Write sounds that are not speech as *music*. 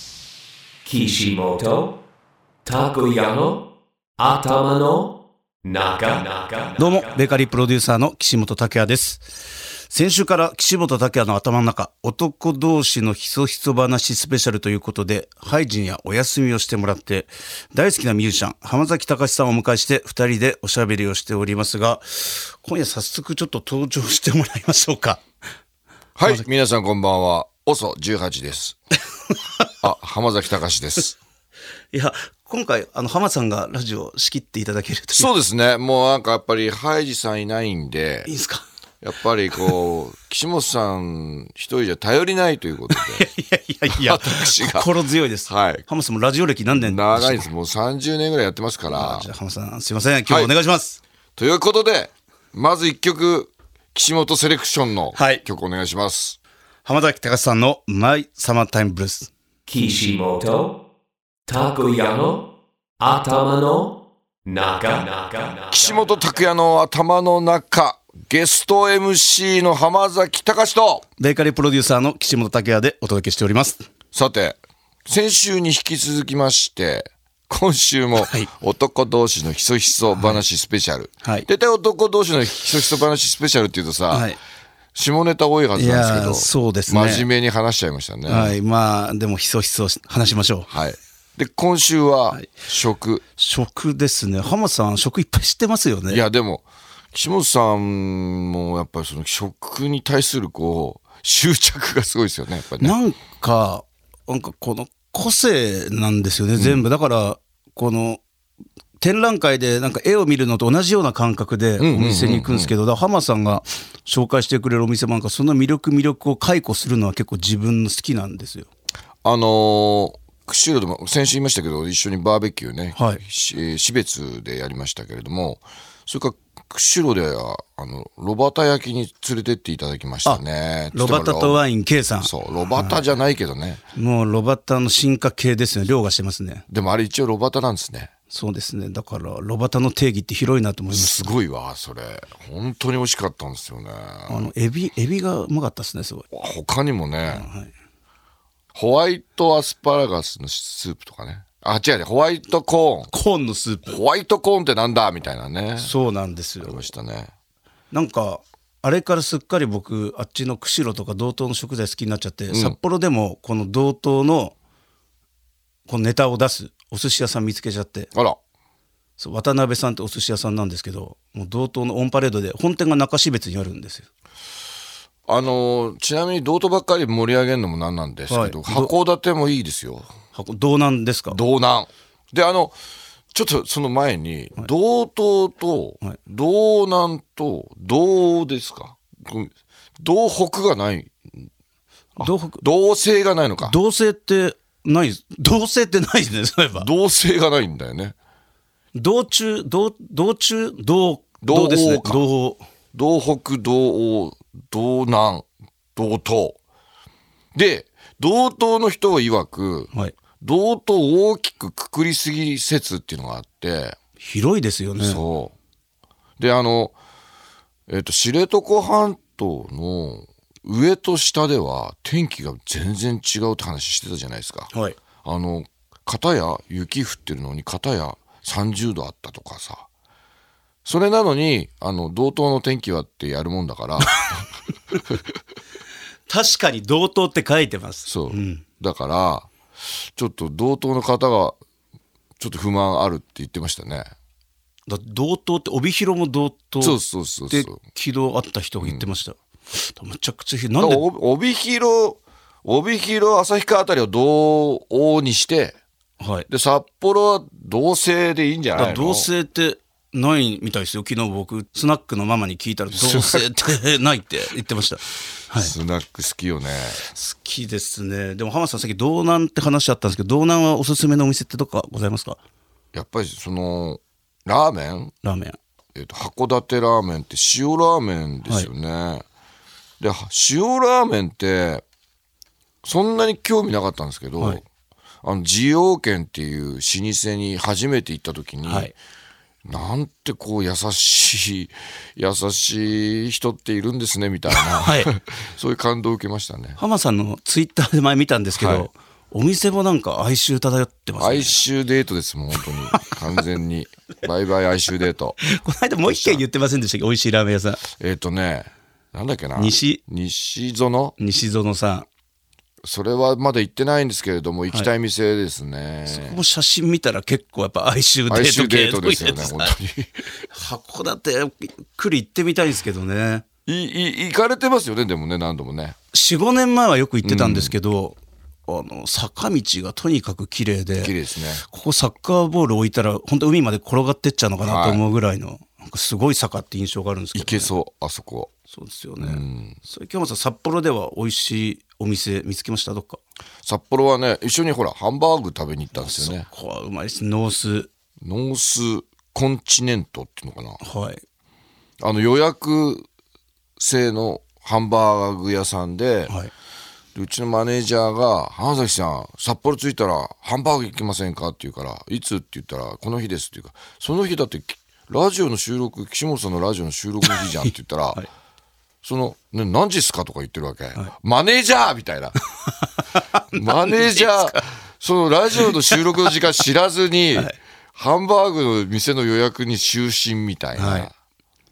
岸本たこやの頭の中どうも、ベーカリープロデューサーの岸本拓也です。先週から岸本拓也の頭の中、男同士のひそひそ話スペシャルということで、ハイジンやお休みをしてもらって、大好きなミュージシャン、浜崎隆さんをお迎えして、二人でおしゃべりをしておりますが、今夜早速ちょっと登場してもらいましょうか。はい、皆さんこんばんは。OSO18 *laughs* です。あ、浜崎隆です。いや、今回、あの、浜さんがラジオ仕切っていただけるというそうですね。もうなんかやっぱり、ハイジさんいないんでいい、んですかやっぱりこう、岸本さん一人じゃ頼りないということ *laughs* で、いやいやいや、私が心強いです。はい浜さんもラジオ歴何年長いでですす。もう30年ぐらいやってますからじ。ゃあ浜さん、すいません。今日お願いします。ということで、まず一曲、岸本セレクションのはい曲お願いします。浜崎隆さんの「マイ・サマータイム・ブルース岸本たこやの頭の中岸本拓也の頭の中、ゲスト MC の浜崎隆と、」ベーカリープロデューサーの岸本拓也でお届けしておりますさて、先週に引き続きまして、今週もい男同士のひそひそ話スペシャル。はい大体男同士のひそひそ話スペシャルっていうとさ、はい下ネタ多いはずなんですけいやーど、そうですね真面目に話しちゃいましたね。ははい。いまあでもひそひそ話しましょうで、今週は食。食ですね浜さん食いっぱい知ってますよねいや、でも、岸本さんもやっぱりその食に対するこう、執着がすごいですよね、やっぱりね。なんかなんかこの個性なんですよね全部、だからこの展覧会でなんか絵を見るのと同じような感覚でお店に行くんですけど、だから浜さんが紹介してくれるお店もなんかその魅力魅力を解雇するのは結構自分の好きなんですよ。あのー釧路でも先週言いましたけど一緒にバーベキューね、はいしえー標別でやりましたけれどもそれから釧路ではあのロバタ焼きに連れてっていただきましたねロバタとはワイン K さん。そうロバタじゃないけどねもうロバタの進化系ですね。凌駕してますね。でもあれ一応ロバタなんですねそうですね。だから、ロバタの定義って広いなと思います。すごいわそれ本当に美味しかったんですよねあの、エビ、エビがうまかったですね、すごい。他にもね、ホワイトアスパラガスのスープとかねあ違うねホワイトコーンコーンのスープ。ホワイトコーンってなんだみたいなねそうなんですありよ。ましたねなんか、あれからすっかり僕、あっちの釧路とか道東の食材好きになっちゃって、札幌でもこの道東の、このネタを出すお寿司屋さん見つけちゃって、あらそう渡辺さんってお寿司屋さんなんですけど、もう道東のオンパレードで、本店が中標別にあるんですよ。あのーちなみに道東ばっかり盛り上げるのもなんなんですけど、はい函館もいいですよ箱道南ですか道南であのちょっとその前に、道東とはい道南と道ですか、うん道北がない道北道西がないのか同性ってない同性ってない *laughs* ですねそういえば道西がないんだよね道中道道中道道道ですね央か道道北道央道南道東で道東の人を曰く央はい道東を大きくくくりすぎ説っていうのがあって広いですよねそう。で、あの、えっ、と、知床半島の上と下では天気が全然違うって話してたじゃないですか。はいあの、片や雪降ってるのに、片や30度あったとかさ。それなのに、あの、同等の天気はってやるもんだから、確かに道東って書いてますそう。だから、ちょっと同等の方が、ちょっと不満あるって言ってましたね。だ道東って帯広も道東そうそうそうそうで軌道あった人が言ってました、めちゃくちゃ広いだなんからでお帯広帯広旭川あたりを道央にしてはいで札幌は同性でいいんじゃだかないらの同性ってないみたいですよ昨日僕スナックのママに聞 *laughs* いたら同性ってないって言ってましたスナック好きよね好きですねでも浜田さんさっき道南って話あったんですけど道南はおすすめのお店ってどっかございますかやっぱりそのラーメン、ラーメンえっと函館ラーメンって塩ラーメンですよね、では塩ラーメンってそんなに興味なかったんですけど、はいあの滋養軒っていう老舗に初めて行った時に、はいなんてこう優しい *laughs* 優しい人っているんですねみたいな、はい *laughs* そういう感動を受けましたね浜さんのツイッターで前見たんですけど、はいお店もなんか哀愁漂ってますね哀愁デートですもん本当に完 *laughs* 全にバイバイ哀愁デートこの間もう一軒言ってませんでしたっけ美味しいラーメン屋さんえっ、とねなんだっけな西西園西園さんそれはまだ行ってないんですけれども行きたい店ですね、ここも写真見たら結構やっぱ哀愁哀デー愁ト系デートですよねのやつ本はい当に函館栗行ってみたいんですけどね *laughs* いい行かれてますよねでもね何度もね45年前はよく行ってたんですけど、あの坂道がとにかく綺麗で綺麗ですねここサッカーボール置いたら本当海まで転がってっちゃうのかなと思うぐらいの、なんかすごい坂って印象があるんですけど、行ね、けそうあそこそうですよね、それ今日もさん札幌では美味しいお店見つけましたどっか札幌はね一緒にほらハンバーグ食べに行ったんですよねここはうまいですノースノースコンチネントっていうのかなはいあの予約制のハンバーグ屋さんで、はいうちのマネージャーが「浜崎さん札幌着いたらハンバーグ行きませんか?」って言うから「いつ?」って言ったら「この日です」って言うから「その日だってきラジオの収録岸本さんのラジオの収録の日じゃん」って言ったら「その、ね、何時っすか?」とか言ってるわけ、マネージャーみたい *laughs* なマネージャーそのラジオの収録の時間知らずに、ハンバーグの店の予約に就寝みたいな、はい